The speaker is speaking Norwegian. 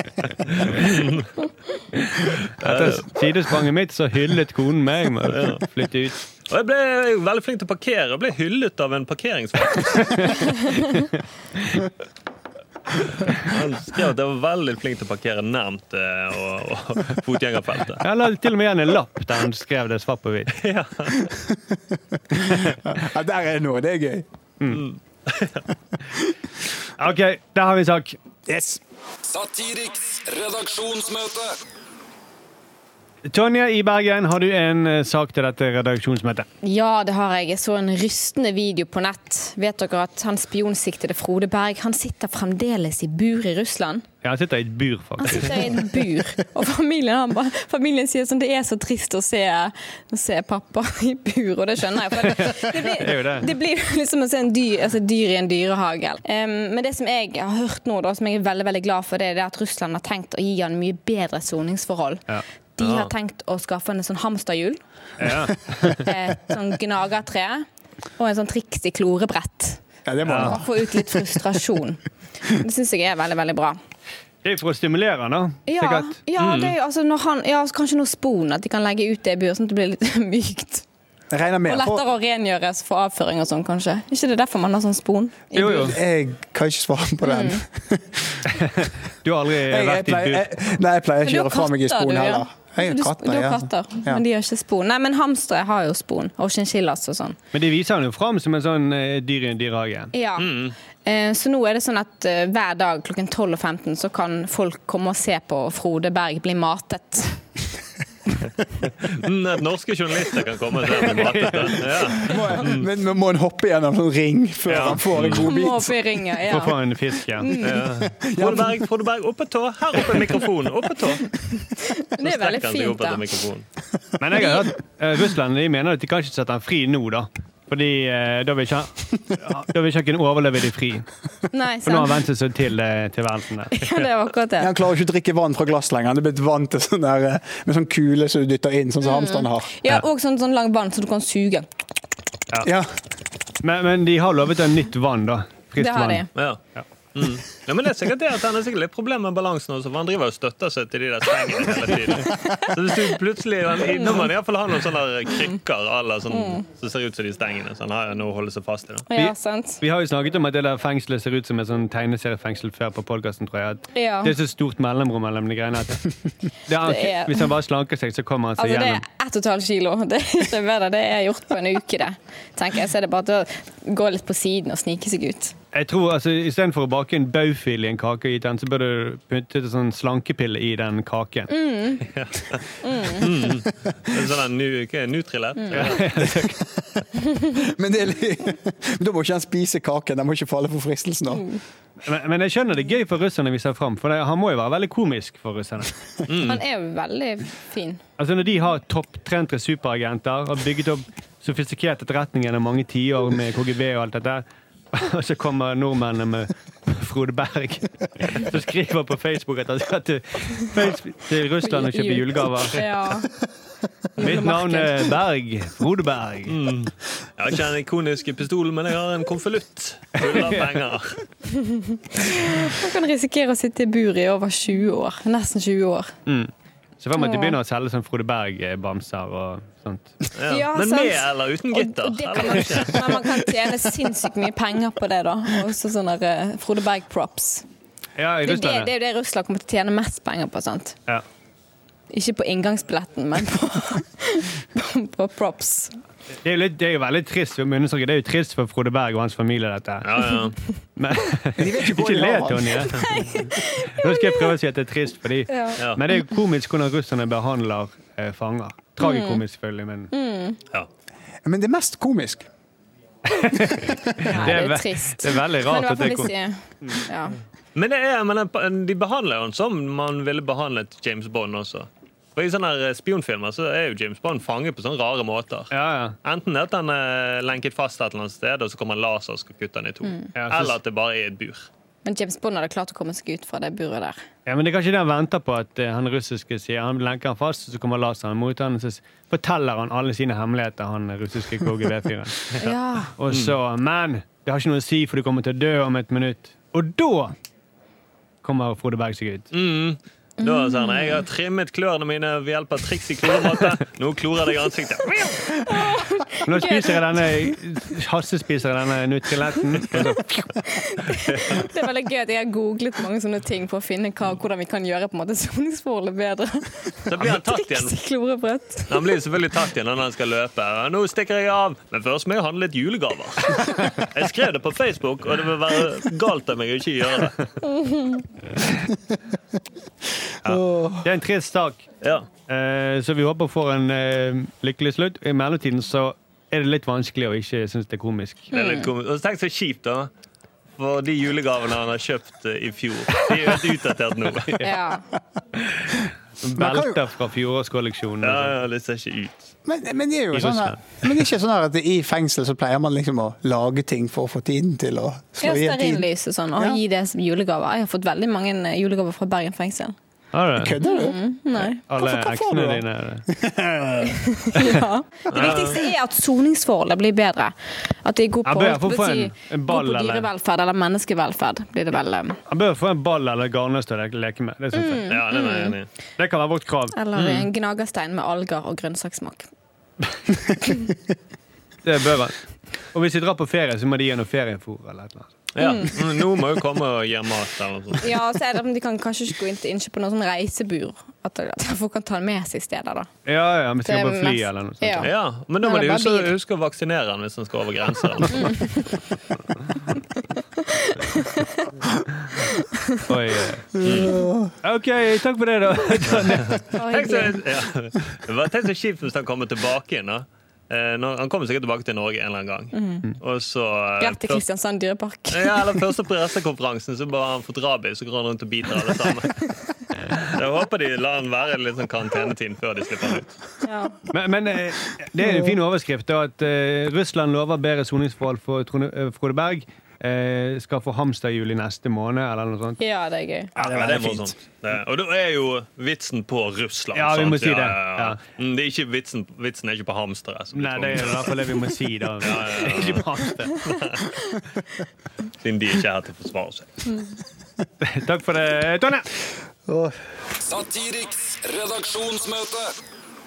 Etter sidespranget mitt så hyllet konen meg med å flytte ut. Og jeg ble veldig flink til å parkere og ble hyllet av en parkeringsvakt. Han skrev at jeg var veldig flink til å parkere nærmt eh, og, og fotgjengerfeltet. Jeg la til og med igjen en lapp der han skrev det svart på hvitt. ja, der er det noe. Det er gøy. OK, der har vi en sak. Yes. Satiriks redaksjonsmøte. Tonje i Bergen, har du en eh, sak til dette redaksjonsmøtet? Ja, det har jeg. Jeg så en rystende video på nett. Vet dere at han spionsiktede Frode Berg han sitter fremdeles i bur i Russland? Ja, Jeg sitter i et bur, Han faktisk. sitter i et bur, og familien, han bare, familien sier sånn Det er så trist å se, å se pappa i bur, og det skjønner jeg. For det, det, Det er jo blir, det. det blir jo liksom å se en dyr, altså et dyr i en dyrehage. Em, men det som jeg har hørt nå, da, som jeg er veldig veldig glad for, det er det at Russland har tenkt å gi han mye bedre soningsforhold. Ja. de Ja. har tenkt å skaffe en sånn hamsterhjul, Ja. et sånn gnagertre og en sånn triks i klorebrett. Ja, det må han ha. Få ut litt frustrasjon. Det syns jeg er veldig, veldig bra. Det er jo for å stimulere han, da. Ja, Sikkert. ja, det er jo, altså, når han, ja så kanskje noe spon, at de kan legge ut det i buer, sånn at det blir litt mykt. Jeg regner Og med lettere å rengjøres for avføring og sånn, kanskje. Er ikke det derfor man har sånn spon? i Jo, jo. bur? Jeg kan ikke svare på Mm. den. Du har aldri eh, Jeg, jeg vært i pleier, bur. jeg, nei, jeg pleier Men du har ikke å gjøre fra meg i katter, du, spoen ja. heller. Jeg Du- har katter, du har ja. katter, Ja. men de har ikke spon. Nei, men hamstere har jo spon, og chinchillas og sånn. Men det viser han jo fram som en sånn eh, dyr i en dyrehage. Ja. Eh, Så nå er det sånn at eh, hver dag klokken 12 og 15 så kan folk komme og se på Frode Berg bli matet. Mm, At norske journalister kan komme og se på matete. Ja. Må jeg- Men men må en hoppe gjennom sånn ring før Ja. han får en god Må bit? opp i ringen, For ja. Mm. å få en fisk, ja. Frode Berg, Frode Berg, oppe tå. Her oppe er mikrofonen. Oppe tå. Det er veldig Strekker han seg fint, opp da. etter mikrofonen. Men jeg har hørt eh, Russland de mener at de kan ikke sette han fri nå, da. Fordi eh, da vil ikke han ja, Da vil ikke han overleve de fri. Nei, For nå har han sant. vent seg til eh, tilværelsen der. Ja, det er akkurat det. Han klarer ikke å drikke vann fra glass lenger. Han er blitt vant til sånn der, eh, med sånn kule som du dytter inn, sånn som Mm. hamsteren har. Ja, og sånn, sånn lang vann, så du kan suge. Ja. Men, men de har lovet ham nytt vann, da. Friskt Det har de. vann. Ja. Mm. Ja, men det er sikkert det at han har sikkert litt problemer med balansen også, for han driver og støtter seg til de der stengene hele tiden. Så hvis du plutselig han, Nå må han iallfall ha noen sånne der krykker à la Mm. sånn, som ser ut som de stengene, så han har jo noe å holde seg fast i. da. Ja, sant. Vi har jo snakket om at det der fengselet ser ut som et sånn tegneseriefengsel før på podkasten, tror jeg. At Ja. Det er så stort mellomrom mellom de greiene. At det, er, Det er- Hvis han bare slanker seg, så kommer han seg Altså, det er gjennom. ett og et halvt kilo. Det er ikke bedre. Det er gjort på en uke, det. Tenker jeg. Så er det bare til å gå litt på siden og snike seg ut. Jeg tror, altså, Istedenfor å bake en baufil i en kake og gi den, så bør du putte en sånn slankepille i den kaken. Mm. En Sånn der nu, hva er det, Nutrilett. Mm. Ja. Men, det er litt, men da må ikke han spise kaken. Han må ikke falle for fristelsen. da. Mm. Men, men jeg skjønner det er gøy for russerne vi ser fram, for det, han må jo være veldig komisk for russerne. Mm. Han er jo veldig fin. Altså Når de har topptrente superagenter og bygget opp sofistikert etterretning gjennom mange tiår med KGB og alt dette, og så kommer nordmennene med Frode Berg som skriver på Facebook at han skal til, Face- til Russland og kjøpe julegaver. Ja. Mitt navn er Berg. Frode Berg. Jeg har ikke den ikoniske pistolen, men jeg har en konvolutt full av penger. Man kan risikere å sitte i bur i over 20 år. Nesten 20 år. Så får man til å begynne å selge sånn Frode Berg-bamser og sånt. Ja. Ja, men sant. med eller uten Og, gitter? og det kan eller man ikke? ikke. Men man kan tjene sinnssykt mye penger på det, da. Også sånne eh, Frode Berg-props. Ja, i Det, er det, det Russland. er ja. jo det Russland kommer til å tjene mest penger på. sant? Ja. Ikke på inngangsbilletten, men på, på props. Det er jo litt- det er jo veldig trist vi må understreke. Det er jo trist for Frode Berg og hans familie, dette. Ja, ja. Men, ikke ikke hvor de le, har han. Tonje. Nå skal jeg prøve å si at det er trist, fordi Ja. Men det er jo komisk hvordan russerne behandler eh, fanger. Tragikomisk, Mm. selvfølgelig, men Ja. Men det er mest komisk. Nei, det, det er er ve- trist. det er veldig Men i rart hvert at det fall kom. hvis jeg, ja. Men, det er, men den- de behandler jo den som man ville behandlet James Bond også. For I sånne her spionfilmer så er jo James Bond fanget på sånne rare måter. Ja, ja. Enten at han er lenket fast et eller annet sted, og så kommer en laser og skal kutte han i to. Ja, så- Eller at det bare er et bur. Men James Bond hadde klart å komme seg ut fra det buret der. ja, men det er kanskje det han venter på at eh, han russiske sier. Han lenker han fast, så kommer laseren mot han, og så s- forteller han alle sine hemmeligheter, han russiske KGB-fyren. Ja. Mm. Og så Men det har ikke noe å si, for du kommer til å dø om et minutt. Og da kommer Frode Berg seg ut. Mm. Da sier han jeg har trimmet klørne mine ved hjelp av triks i kloremåte. Nå klorer jeg ansiktet. Nå spiser jeg denne Hassespiser jeg denne nutriletten. og så- Det er veldig gøy at jeg har googlet mange sånne ting for å finne hva, hvordan vi kan gjøre på en måte soningsforholdet bedre. Så blir han tatt igjen. Triks i klorebrett. Han blir selvfølgelig tatt igjen når han skal løpe. Og Nå stikker jeg av, men først må jeg handle litt julegaver. Jeg skrev det på Facebook, og det vil være galt av meg å ikke gjøre det. Det er en trist sak. Ja. Eh, Så vi håper får en eh, lykkelig slutt. I mellomtiden så er det litt vanskelig å ikke synes det er komisk. Det er litt komisk. Og tenk så kjipt, da. For de julegavene han har kjøpt eh, i fjor, de er jo helt utdatert nå. Ja. kan jo- Belter fra fjorårskolleksjonen. liksom. Ja, og sånt. ja, det ser ikke ut. Men, men det er jo I sånn her, men det er ikke sånn her at i fengsel så pleier man liksom å lage ting for å få tiden til å slå Ja, i en tid. Stearinlys og sånn. Og Ja. gi det som julegaver. Jeg har fått veldig mange eh, julegaver fra Bergen fengsel. Har du? Kødder du? Nei. Alle Hvorfor- hva får eksene du da? dine er det. Ja. Det viktigste er at soningsforholdet blir bedre. At de er gode Ja, på, bør jeg få holdt på å få si, en- en ball, god på eller? dyrevelferd eller menneskevelferd. Blir det vel, eh, Han bør få en ball eller garnnøst å leke- leke med. Det, synes jeg. Ja, den er jeg enig Mm. i. det kan være vårt krav. eller en gnagerstein med alger og grønnsakssmak. Det bør han. Og hvis de drar på ferie, så må de gi noe feriefôr eller et eller annet. Ja. Mm, Noen må jo komme og gi mat eller noe sånt. Ja, så er det, De kan kanskje ikke gå inn til innkjøp på noe sånn reisebur. At at folk kan ta den med seg steder. da. Ja, ja, hvis de Det går er på fly mest- eller noe sånt. ja. Ja, men da må Eller de bare huske, bil. huske å vaksinere den hvis den skal over grenser. eller noe. Oi, eh. OK, takk for det, da. Å, Tenk hyggelig. så- ja. Det var- Tenk så kjipt hvis han kommer tilbake igjen. da. Eh, når- Han kommer sikkert tilbake til Norge en eller annen Mm. gang. Og så eh, Greit til først- Kristiansand dyrepark. ja, eller Første pressekonferansen så bare har han fått rabies og går han rundt og biter alle sammen. Jeg håper de lar han være i litt sånn karantenetid før de slipper han ut. Ja. Men, men eh, det er en fin overskrift. Da, at eh, Russland lover bedre soningsforhold for Trone, eh, Frode Berg. eh, skal få hamsterhjul i neste måned, eller noe sånt. ja, det er gøy. Ja, det men var det er fint. morsomt. Det er- Og da er jo vitsen på Russland. Ja, vi må sant? si det. Ja. Mm, det er ikke vitsen, vitsen er ikke på hamstere. altså. Nei, det er i hvert fall det vi må si, da. Ikke på hamster. Siden de ikke er her til å forsvare seg. Takk for det, Tonje. Satiriks redaksjonsmøte.